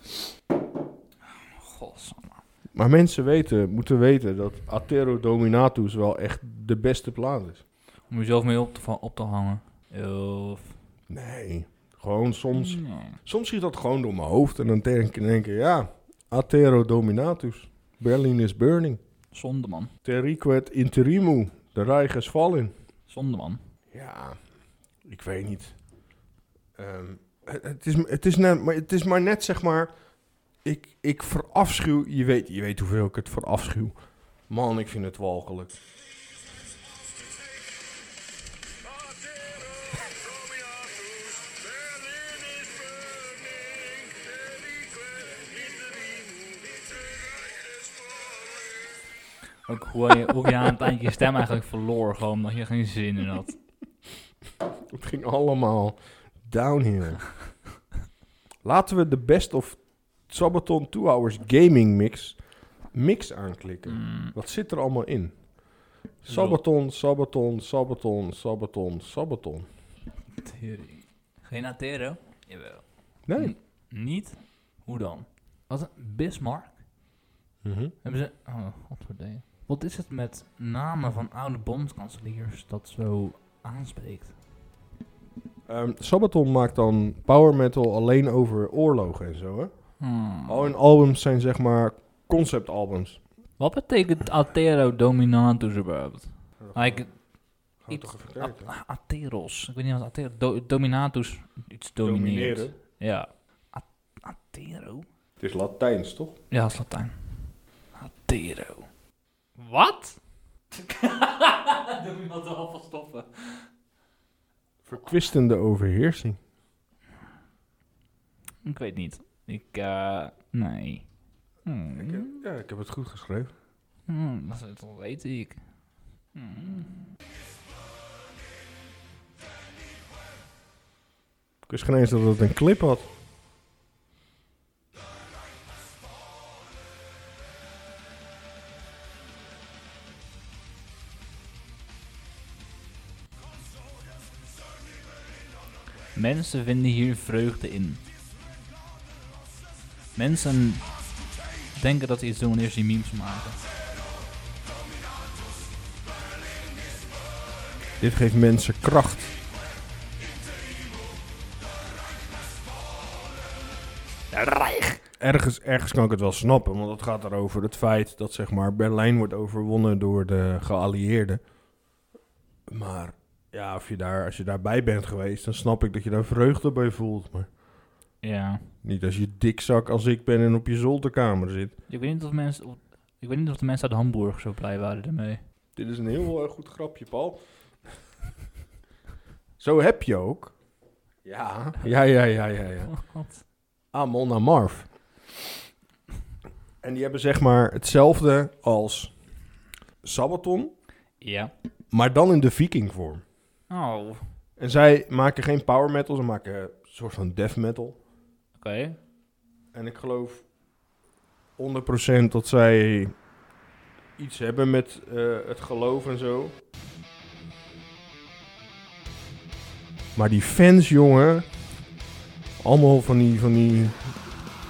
Oh, Godsamme. Maar mensen weten, moeten weten dat Atero Dominatus wel echt de beste plaat is. Om jezelf mee op te, va- op te hangen. Of... Nee, gewoon soms Ja. Soms schiet dat gewoon door mijn hoofd en dan denk ik, denk ik, ja, Atero Dominatus, Berlin is burning, Zonde man. Terrequet interimu, de Reich is fallen. Zonde man. Ja, ik weet niet. Ehm, het, het is, het, is net, maar het is maar net, zeg maar, ik, ik verafschuw, je weet, je weet hoeveel ik het verafschuw. Man, ik vind het walgelijk. Ook hoe je, hoe je aan het eindje je stem eigenlijk verloor, gewoon omdat je geen zin in had. Het ging allemaal downhill. Laten we de best of Sabaton 2 Hours Gaming Mix mix aanklikken. Mm, Wat zit er allemaal in? Sabaton, Sabaton, Sabaton, Sabaton, Sabaton. tering. Geen Atero? Jawel. Nee. Niet? Hoe dan? Wat een Bismarck? Mhm. Hebben ze... Oh, godverdelen. Wat is het met namen van oude bondskanseliers dat zo aanspreekt? Ehm, Sabaton maakt dan power metal alleen over oorlogen en zo, hè? Hmm. Al hun albums zijn zeg maar conceptalbums. Wat betekent Atero Dominatus überhaupt? Like, Gaan we iets- toch even kijken. A- Ateros. Ik weet niet wat Ateros... Do- dominatus iets domineert. Ja. A- Atero? Het is Latijns, toch? Ja, dat is Latijn. Atero. Wat? Doe iemand er al van stoppen. Verkwistende overheersing. Ik weet niet. Ik, eh... Nee. Hmm. Ik heb, ja, ik heb het goed geschreven. Hmm, dat is- dat weet ik. Hmm. Ik wist geen eens dat het een clip had. Mensen vinden hier vreugde in. Mensen denken dat ze iets doen wanneer ze die memes maken. Dit geeft mensen kracht. Ergens, ergens kan ik het wel snappen, want het gaat erover het feit dat zeg maar, Berlijn wordt overwonnen door de geallieerden. Maar ja, of je daar, als je daarbij bent geweest, dan snap ik dat je daar vreugde bij voelt. Maar Ja. niet als je dikzak als ik ben en op je zolderkamer zit. Ik weet niet of mensen... of- ik weet niet of de mensen uit Hamburg zo blij waren ermee. Dit is een heel eh, goed grapje, Paul. Zo heb je ook. Ja. Ja, ja, ja, ja, ja. Oh, God. Amon Amarf. En die hebben zeg maar hetzelfde als Sabaton, Ja. maar dan in de vikingvorm. Oh, oké. En zij maken geen power metal, ze maken een soort van death metal. En ik geloof 100% dat zij iets hebben met eh, het geloof en zo. Maar die fans, jongen, allemaal van die, van die